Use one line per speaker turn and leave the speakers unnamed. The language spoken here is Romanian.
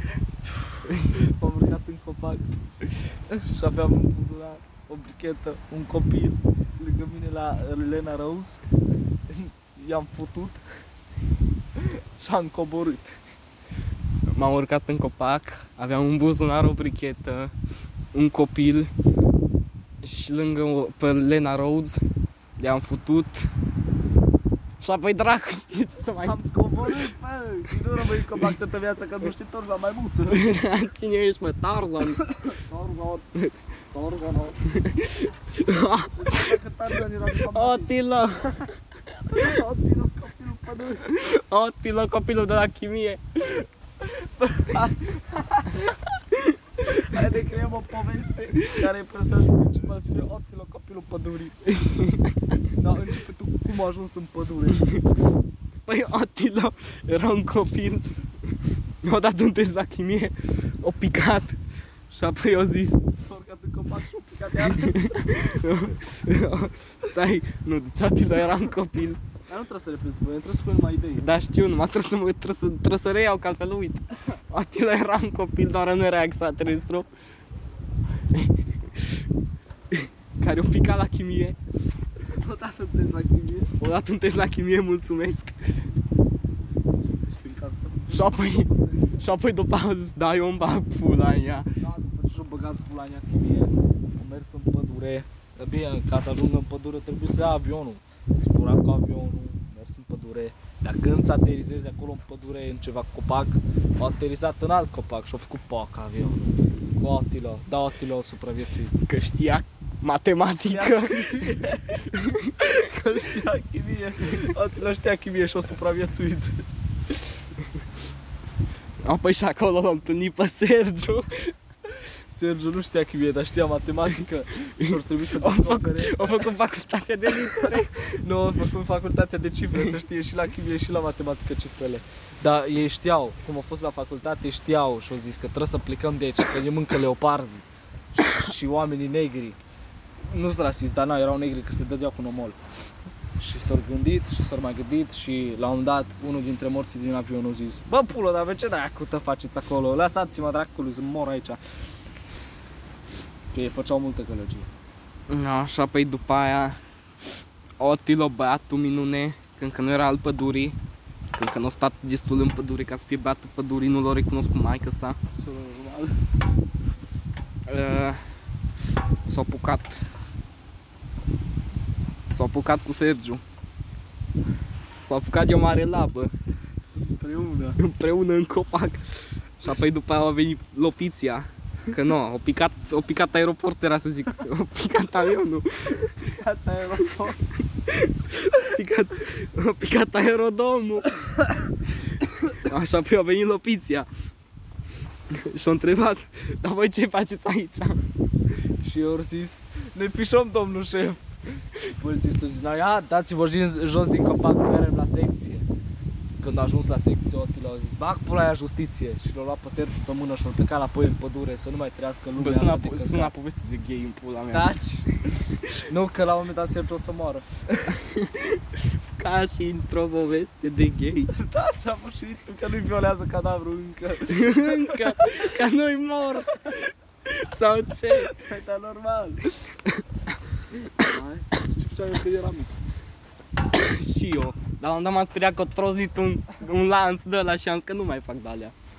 M-am urcat în copac și aveam în buzunar o brichetă, un copil lângă mine la Lena Rose. I-am futut și am coborât.
M-am urcat în copac, aveam un buzunar, o brichetă, un copil și lângă o- pe Elena Rhodes le-am futut. Și apoi dracu știe ce să mai
Am coborât, bă! Și nu rămâi în copac toată viața, că nu știi torci la maimuță.
Cine ești, mă, Tarzan?
Tarzan, Tarzan, o. Dacă Tarzan era de fapt
Otilo,
Tino, copilul pădurii.
Otilo, copilul de la chimie.
Hai de creăm o poveste care e presajul principal să fie Otilo, copilul pădurii. Da, începe tu cum a ajuns în pădure.
Păi Atila era un copil Mi-a dat un test la chimie O picat Și apoi i-a zis
S-a urcat în copac și o picat de ară.
Stai, nu, deci Atila era un copil
Dar nu trebuie să reprezi după, trebuie să pui numai idei.
Da, știu, numai trebuie să, mă, trebuie să, trebuie să reiau, că altfel uit. Atila era un copil, doar nu era extraterestru. Care o pica la chimie.
Odată te zachimie
Odată un test la chimie, mulțumesc.
și prin casă.
Și apoi, și apoi după aia zis, da, eu îmi bag pula în ea.
Da, după ce și-o băgat pula în ea chimie, am mers în pădure. Dar Bine, ca să ajung în pădure trebuie să ia avionul. Spura cu avionul, mers în pădure. Dar când să aterizezi acolo în pădure, în ceva copac, au aterizat în alt copac și-au făcut poac avionul. Cu Atila, da, Atila a supraviețuit.
Că știa matematică.
Că știa chimie, Atila știa chimie și-a supraviețuit.
Apoi și acolo l-am întâlnit pe Sergiu.
Sergiu nu știa chimie, dar știa matematică. Și-ar trebui să
Au
descopere.
făcut, au făcut facultatea de litere.
Nu, am făcut facultatea de cifre, să știe și la chimie și la matematică cifrele. Dar ei știau, cum au fost la facultate, știau și au zis că trebuie să plecăm de aici, că ne mâncă leoparzi și, și oamenii negri. Nu sunt rasist, dar na, erau negri că se dădeau cu nomol. Și s-au gândit și s-au mai gândit și la un dat unul dintre morții din avion a zis Bă, pulă, dar pe ce dracu te faceți acolo? Lăsați-mă dracului, să mor aici. Că ei făceau multă călăgie.
No, și apoi păi după aia Otilo, băiatul minune, când că nu era al pădurii, când că nu a stat destul în pădure ca să fie băiatul pădurii, nu l-a recunoscut maica sa. Uh, s-a apucat. S-a apucat cu Sergiu. S-a apucat de o mare labă,
Împreună.
împreună în copac. Și apoi după aia a venit lopiția. Că nu, o picat, o picat aeroportul era să zic, o picat avionul.
Gata, aeroport.
picat, a picat aerodomul. Așa, apoi a venit lopiția. Și-a întrebat, dar voi ce faceți aici?
Și eu au zis, ne pișăm, domnul șef. Polițistul zice, ia, dați-vă jos- jos din copac, merem la secție. Când a ajuns la secție, Otile a zis, bag pula aia justiție. Și l-a luat pe Sergiu pe mână și l-a plecat înapoi în pădure, să Da? nu mai trăiască lumea
Bă,
asta
sună,
de căcat.
sună poveste de gay în pula mea.
Taci! nu, că la un moment dat Sergiu o să moară.
Ca și într-o poveste de gay.
da, ce-a mușit, tu că nu-i violează cadavrul încă.
Încă, ca noi mor. Sau ce?
Păi, dar normal. Hai, ce făceam eu când eram mic?
și eu. Dar la un dat m-am speriat că o trozit un, un lanț de la și am zis că nu mai fac de alea.